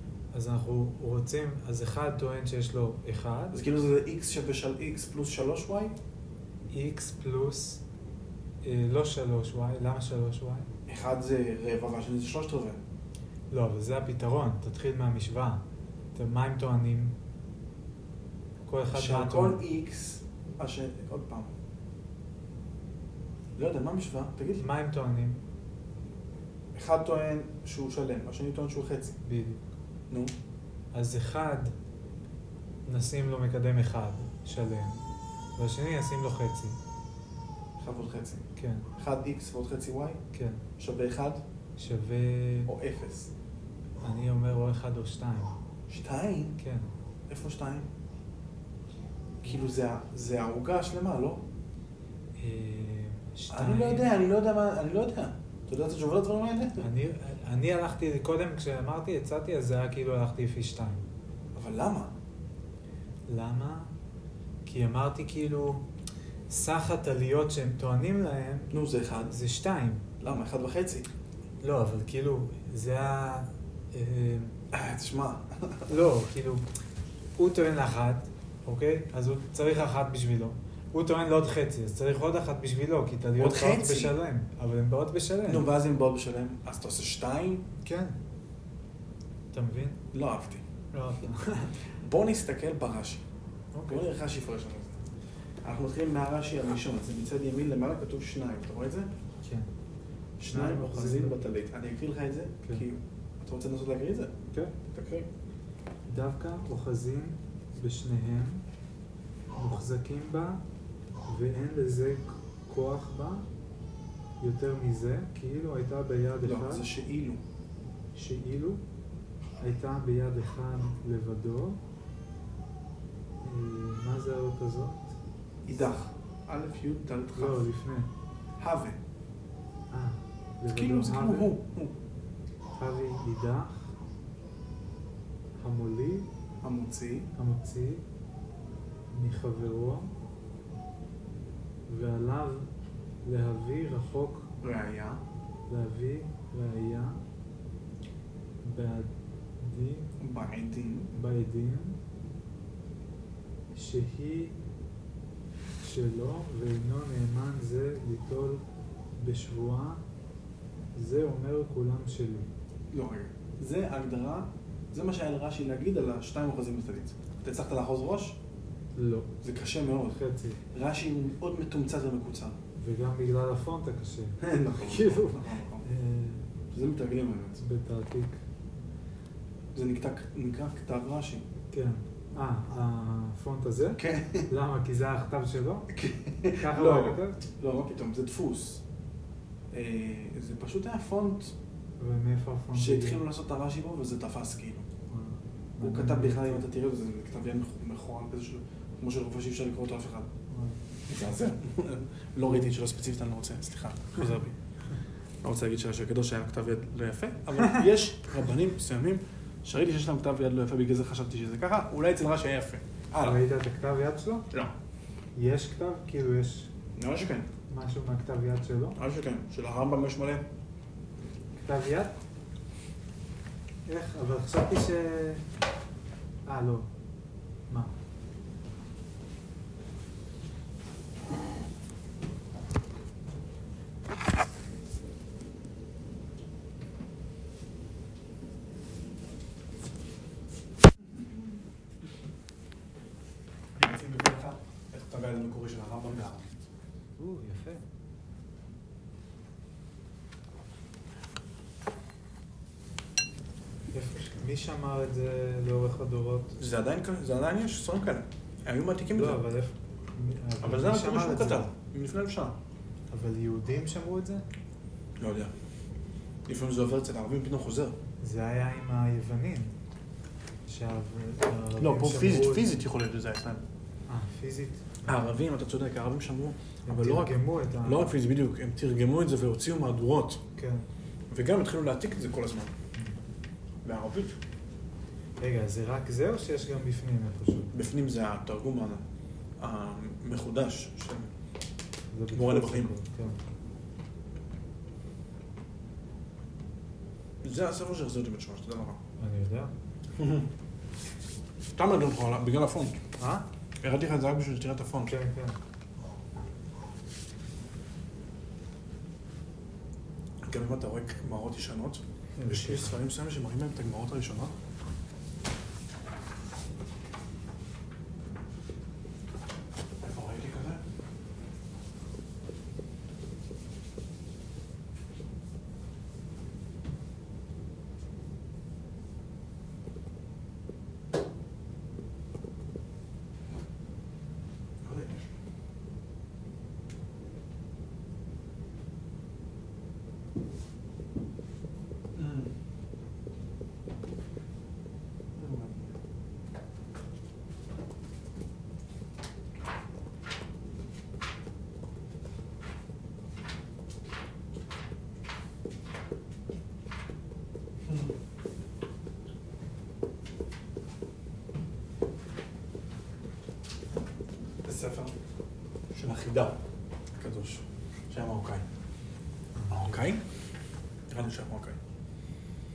אז אנחנו רוצים, אז אחד טוען שיש לו 1, אז כאילו זה x שווה של x פלוס 3y? x פלוס, אה, לא 3y, למה 3y? אחד זה רבע והשני זה שלושת רבעי. לא, אבל זה הפתרון, תתחיל מהמשוואה. אתה- מה הם טוענים? כל אחד מה שהכל טוען. x, הש... עוד פעם. לא יודע, מה המשוואה? תגיד לי. מה הם טוענים? אחד טוען שהוא שלם, השני טוען שהוא חצי. בדיוק. נו. אז אחד, נשים לו מקדם אחד, שלם, והשני ישים לו חצי. אחד ועוד חצי. כן, אחד x ועוד חצי y כן. שווה 1 שווה, או 0. אני אומר או אחד או שתיים. 2? כן. איפה 2? כאילו זה, ה- זה העוגה השלמה, לא? אה, שתיים. אני לא יודע, אני לא יודע מה, אני לא יודע. אתה יודע את התשובה לדברים האלה? אני, אני הלכתי, קודם כשאמרתי, הצעתי, אז זה היה כאילו הלכתי לפי שתיים. אבל למה? למה? כי אמרתי כאילו, סך הטליות שהם טוענים להם נו, זה 1. זה שתיים. למה? 1 וחצי. לא. לא, אבל כאילו, זה ה... אה, תשמע, לא, כאילו, הוא טוען לאחת, אוקיי? אז הוא צריך אחת בשבילו. הוא טוען לעוד חצי, אז צריך עוד אחת בשבילו, כי טליות עוד באות חצי? בשלם. אבל הן באות בשלם. נו, ואז אם בוב שלם, אז אתה עושה 2? כן. אתה מבין? לא אהבתי. לא, בוא נסתכל ברש"י. אוקיי. בוא נראה רש"י יפרש לנו את זה. אנחנו מתחילים מהרש"י הראשון, זה מצד ימין למעלה כתוב שניים, אתה רואה את זה? כן. שניים אוחזים בטלית. אני אקריא לך את זה, כן. כי אתה רוצה לנסות להקריא את זה? כן. תקריא. דווקא אוחזים בשניהם, מוחזקים בה, ואין לזה כוח בה יותר מזה, כאילו הייתה ביד לא, אחד, זה שאילו. שאילו הייתה ביד אחד לבדו. אה, מה זה האות הזאת? אידך. א', י', ד', כ'. לא, לפני. הווה. אה, לבדו. כאילו, זה כאילו הווה. הוא. הוא. הווי יידח, המוליד, המוציא. המוציא מחברו ועליו להביא רחוק, ראיה. להביא ראייה בעדים, בעדים. בעדים שהיא שלו ואינו נאמן זה ליטול בשבועה זה אומר כולם שלי. לא, רגע. זה הגדרה, זה מה שהיה לרש"י להגיד על השתיים אחוזים בטלית. אתה הצלחת לאחוז ראש? לא. זה קשה מאוד. חצי. רש"י הוא מאוד מתומצת ומקוצר. וגם בגלל הפונט הקשה. נכון, כאילו. נכון, נכון. אה, זה מתרגלים באמת. בתעתיק. זה נקרא- נקרא כתב רש"י. כן. אה, הפונט הזה? כן. למה? כי זה הכתב שלו? ככה הוא לא, היה כותב? לא, מה פתאום, זה דפוס. אה, זה פשוט היה פונט ומאיפה הפונט? אה, שהתחילו לעשות את הרש"י בו וזה תפס כאילו. הוא כתב לא בכלל, אם אתה תראה, את זה זה כתב יד מכוער כזה, של- כמו של רופא שאי אפשר לקרוא אותו אף אחד. מזעזע. לא ראיתי את שלו ספציפית, אני לא רוצה, סליחה, חוזר בי. לא רוצה להגיד שהיה הקדוש היה לו כתב יד לא יפה, אבל יש רבנים מסוימים שראיתי שיש להם כתב יד לא יפה, בגלל זה חשבתי שזה ככה, אולי אצל רש"י היה יפה. הלאה. ראית את הכתב יד שלו? לא. יש כתב? כאילו יש נראה שכן, משהו מהכתב יד שלו? נראה שכן. של הרמב"ם יש מלא. כתב יד? איך? אבל חשבתי ש... אה, לא. מה? אני רוצה לבדוק לך את כתב היד המקורי של הרמב"ם בהר. או, יפה. יפה. מי שמר את זה לאורך הדורות? זה עדיין כ- זה עדיין יש, ספרים כאלה. היו מעתיקים את זה. לא, אבל איפה? מי- אבל זה מי המקורי שמר שהוא את זה? כתב, מלפני אלף שנה. אבל יהודים שמרו את זה? לא יודע. לפעמים זה עובר אצל הערבים, פתאום חוזר. זה היה עם היוונים. שהערבים לא, פה שמרו פיזית, את- פיזית יכול אה, להיות שזה אצלם. אה, פיזית. הערבים, אתה צודק, הערבים שמרו, הם אבל לא רק, תרגמו את ה... לא רק פיזית, בדיוק, הם תרגמו את זה והוציאו מהדורות, כן. וגם התחילו להעתיק את זה כל הזמן. בערבית. רגע, זה רק זה או שיש גם בפנים איפשהו? בפנים זה התרגום ה- המחודש. של- זה בטוח מורה נבוכים. כן. זה הספר שהחזיר אותי בתשובה, תודה רבה. אני יודע. סתם אני לך עליו, בגלל הפונט. אה? הראיתי לך את זה רק בשביל שתראה את הפונט. כן, כן. גם אם כן, אתה רואה גמרות ישנות, יש יש ספרים מסוימים שמראים להם את הגמרות הראשונות. איפה ראיתי כזה? לא יודע, יש. זה ספר של החידה הקדוש, שהיה מרוקאי. מרוקאי? נראה לי שהיה מרוקאי.